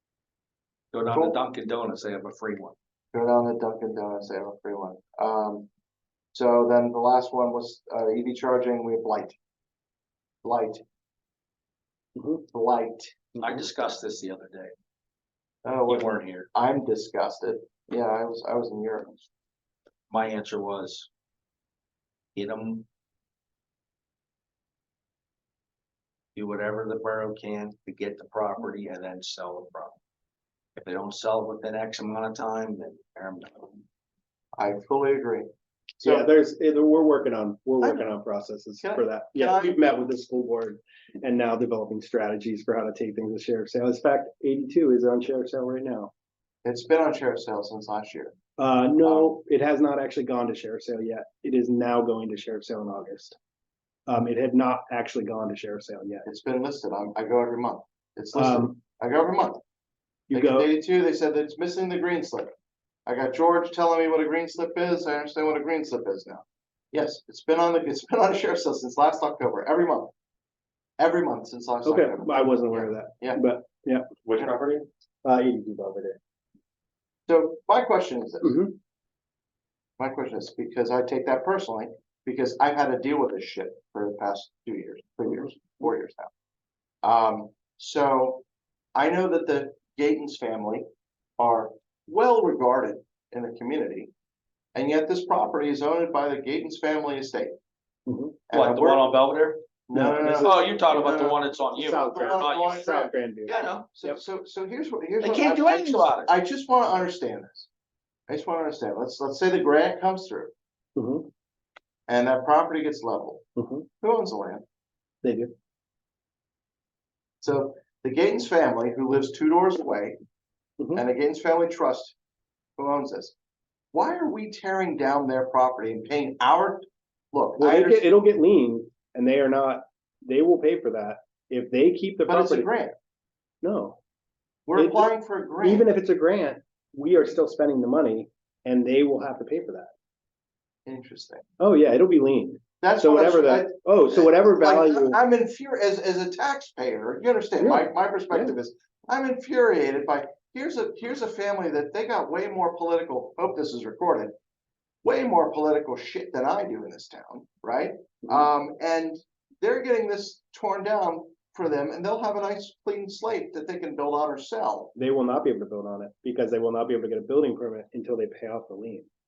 Go down to Cool. Dunkin' Donuts, they have a free one. go down to Dunkin' Donuts, they have a free one. Um, so then the last one was, uh, EV charging, we have light. Light. Mhm. Mm-hmm. Light. I discussed this the other day. Oh, We wait, weren't here. I'm disgusted. Yeah, I was, I was in Europe. My answer was. Hit them. Do whatever the borough can to get the property and then sell the property. If they don't sell within X amount of time, then. tear 'em down. I fully agree. Yeah, So, there's, eh, we're working on, we're I working on processes Can I- for that. can Yeah, I- we've met with the school board and now developing strategies for how to take things to sheriff's sale. In fact, eighty-two is on sheriff's sale right now. it's been on sheriff's sale since last year. Uh, no, it has not actually gone to sheriff's sale yet. It is now going to sheriff's sale in August. Um, it had not actually gone to sheriff's sale yet. It's been listed. I, I go every month. It's listed. Um, I go every month. you They got go, eighty-two, they said that it's missing the green slip. I got George telling me what a green slip is, I understand what a green slip is now. Yes, it's been on the, it's been on the sheriff's list since last October, every month. Every month since last okay, October. I wasn't aware of that. Yeah. But, yeah. Which property? Uh, eighty-two over there. So my question is, this. Mhm. my question is, because I take that personally, because I've had to deal with this shit for the past two years, three years, four years now. Um, so I know that the Gaten's family are well regarded in the community. And yet this property is owned by the Gaten's family estate. Mhm. And Mm-hmm. What, I'm the one wor- on Belvedere? No, no, no, no. Oh, you're talking about the No, no. one that's on you. South Grand- Not you. Grand- South Grandview. Yeah, I know. So, Yep. so, so here's what, here's. They what can't I- do I anything just- about it. I just wanna understand this. I just wanna understand. Let's, let's say the grant comes through Mhm, and that property gets leveled. mhm. Who owns the land? They do. So the Gaines family, who lives two doors away, Mhm. and the Gaines Family Trust, who owns this? Why are we tearing down their property and paying our, look, Well, I it get, understand, it'll get lean and they are not, they will pay for that. If they keep the but it's a property, grant. no, We're It- applying for a grant. even if it's a grant, we are still spending the money and they will have to pay for that. Interesting. Oh, yeah, it'll be lean. That's So what I was- whatever that, oh, so whatever I- like, value, I'm infuriated, as, as a taxpayer, you understand, my, my perspective is, I'm infuriated by, here's a, here's a family that they got way more political, hope this is recorded. Way more political shit than I do in this town, right? Mhm. Um, and they're getting this torn down for them and they'll have a nice clean slate that they can build on or sell. they will not be able to build on it because they will not be able to get a building permit until they pay off the lien.